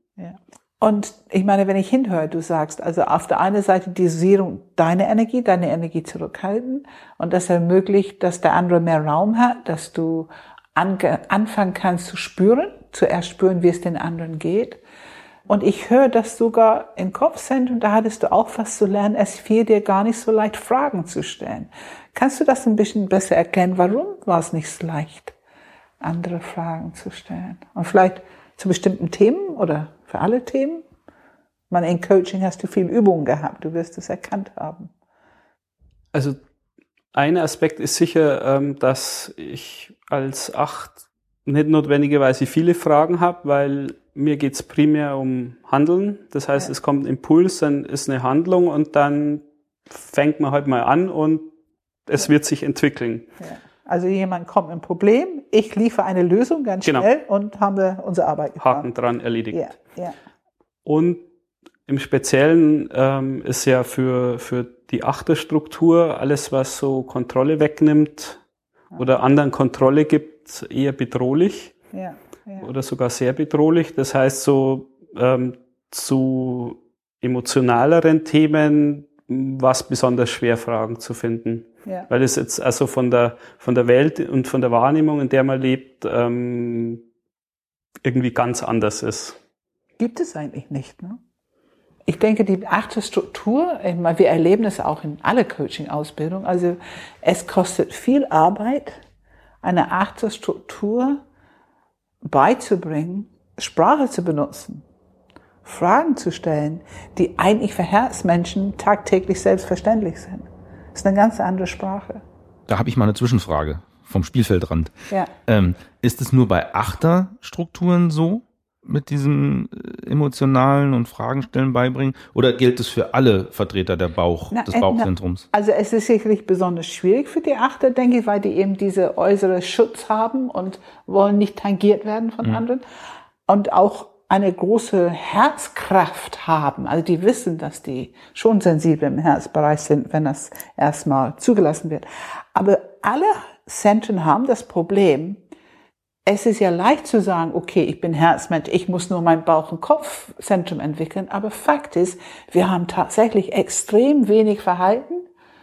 Ja. Und ich meine, wenn ich hinhöre, du sagst, also auf der einen Seite die Dosierung deine Energie, deine Energie zurückhalten und das ermöglicht, dass der andere mehr Raum hat, dass du anfangen kannst zu spüren, zuerst spüren, wie es den anderen geht. Und ich höre das sogar im Kopfzentrum, da hattest du auch was zu lernen, es fiel dir gar nicht so leicht, Fragen zu stellen. Kannst du das ein bisschen besser erklären? Warum war es nicht so leicht, andere Fragen zu stellen? Und vielleicht zu bestimmten Themen oder für alle Themen. Man in Coaching hast du viel Übung gehabt, du wirst es erkannt haben. Also ein Aspekt ist sicher, ähm, dass ich als Acht nicht notwendigerweise viele Fragen habe, weil mir geht es primär um Handeln. Das heißt, ja. es kommt ein Impuls, dann ist eine Handlung und dann fängt man halt mal an und es ja. wird sich entwickeln. Ja. Also jemand kommt mit einem Problem, ich liefere eine Lösung ganz genau. schnell und haben wir unsere Arbeit getan. Haken dran erledigt. Ja, ja. Und im Speziellen ähm, ist ja für, für die Achterstruktur alles, was so Kontrolle wegnimmt ja. oder anderen Kontrolle gibt, eher bedrohlich ja, ja. oder sogar sehr bedrohlich. Das heißt, so ähm, zu emotionaleren Themen war es besonders schwer, Fragen zu finden. Ja. Weil es jetzt also von der, von der Welt und von der Wahrnehmung, in der man lebt, ähm, irgendwie ganz anders ist. Gibt es eigentlich nicht, ne? Ich denke, die achte Struktur, wir erleben das auch in alle Coaching-Ausbildungen, also es kostet viel Arbeit, eine achte Struktur beizubringen, Sprache zu benutzen, Fragen zu stellen, die eigentlich für Herzmenschen tagtäglich selbstverständlich sind. Das ist eine ganz andere Sprache. Da habe ich mal eine Zwischenfrage vom Spielfeldrand. Ja. Ähm, ist es nur bei Achterstrukturen so? mit diesem äh, emotionalen und Fragenstellen beibringen? Oder gilt es für alle Vertreter der Bauch, na, des Bauchzentrums? Na, also es ist sicherlich besonders schwierig für die Achter, denke ich, weil die eben diese äußere Schutz haben und wollen nicht tangiert werden von mhm. anderen. Und auch eine große Herzkraft haben. Also die wissen, dass die schon sensibel im Herzbereich sind, wenn das erstmal zugelassen wird. Aber alle Zentren haben das Problem, es ist ja leicht zu sagen, okay, ich bin Herzmensch, ich muss nur mein Bauch- und Kopfzentrum entwickeln, aber Fakt ist, wir haben tatsächlich extrem wenig Verhalten,